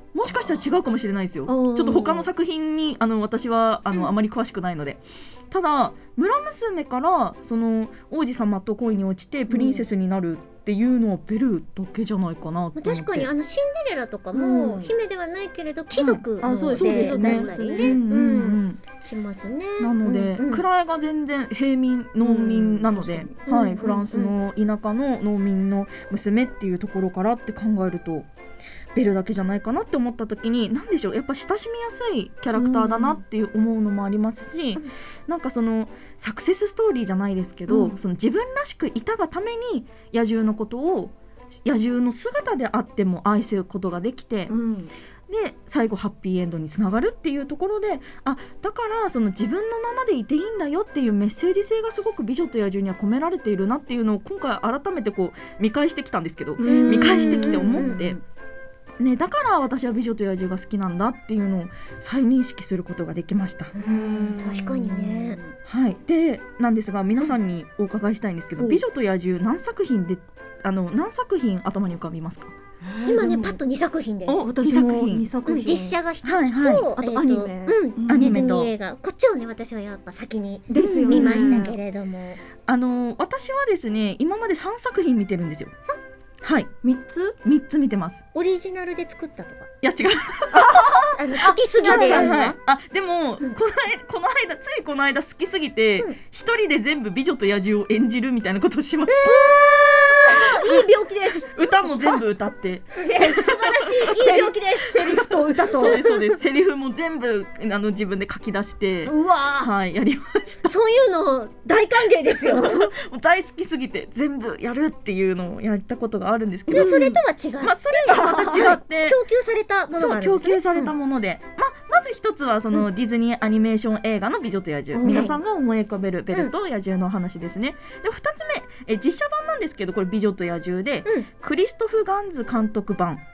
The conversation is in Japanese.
もしかしたら違うかもしれないですよちおょーっと他の作品にあの私はあの、あまり詳しくないのでただ村娘からその王子様と恋に落ちてプリンセスになるっていうのはベルだけじゃないかなと思って、まあ、確かにあのシンデレラとかも、うん姫ではないけれど貴族あそうのですそうで例すだっねたりうねんうんうんうんしますね。なので、うんうん位が全然平民農民なのうでん、確かにうはんうんうんい、フランスの田舎の農民の娘っていうところからって考えるとベルだけじゃないかなって思った時に何でしょうやっぱ親しみやすいキャラクターだなっていう思うのもありますし、うんなんかそのサクセスストーリーじゃないですけど、うんその自分らしくいたがために野獣のことを野獣の姿であっても愛せることができて、うん。で最後ハッピーエンドにつながるっていうところであだからその自分のままでいていいんだよっていうメッセージ性がすごく「美女と野獣」には込められているなっていうのを今回改めてこう見返してきたんですけど、うん見返してきて思ってね、だから私は「美女と野獣」が好きなんだっていうのを再認識することができました。うん確かにねはい、でなんですが皆さんにお伺いしたいんですけど「うん美女と野獣」何作品であの何作品頭に浮かびますか今でねもパッと2作品ですお私も二二作品実写が一つと,、はいはあいとえーとアニメうんアデニィズメニとー映画こっちをね私はやっぱ先にですよね見ましたけれども、あの私はですね今まで3作品見てるんですよ。はい三つ3つ見てます。オリジナルで作ったとかいや違うあの好きすぎあてはいはいあでも、うんこの間この間ついこの間好きすぎてうん一、人で全部美女と野獣を演じるみたいなことをしましいい病気ですた、歌も全部歌って素晴らしいいい病気ですセリフと歌とそうですそうですセリフも全部あの自分で書き出して、うわはいやりまし たそういうの大歓迎ですよもう大好きすぎて全部やるっていうのをやったことがあるんですけど、でそれとは違う、まあそれとはまた違って供給されたものがあそるんう供ですね給されたもので、ままず一つはその、ディズニーアニメーション映画の「美女と野獣」うん皆さんが思い浮かべる「ベルと野獣」のお話ですね。で二つ目え実写版なんですけどこれ「美女と野獣で」うんクリストフ・ガンズ監督版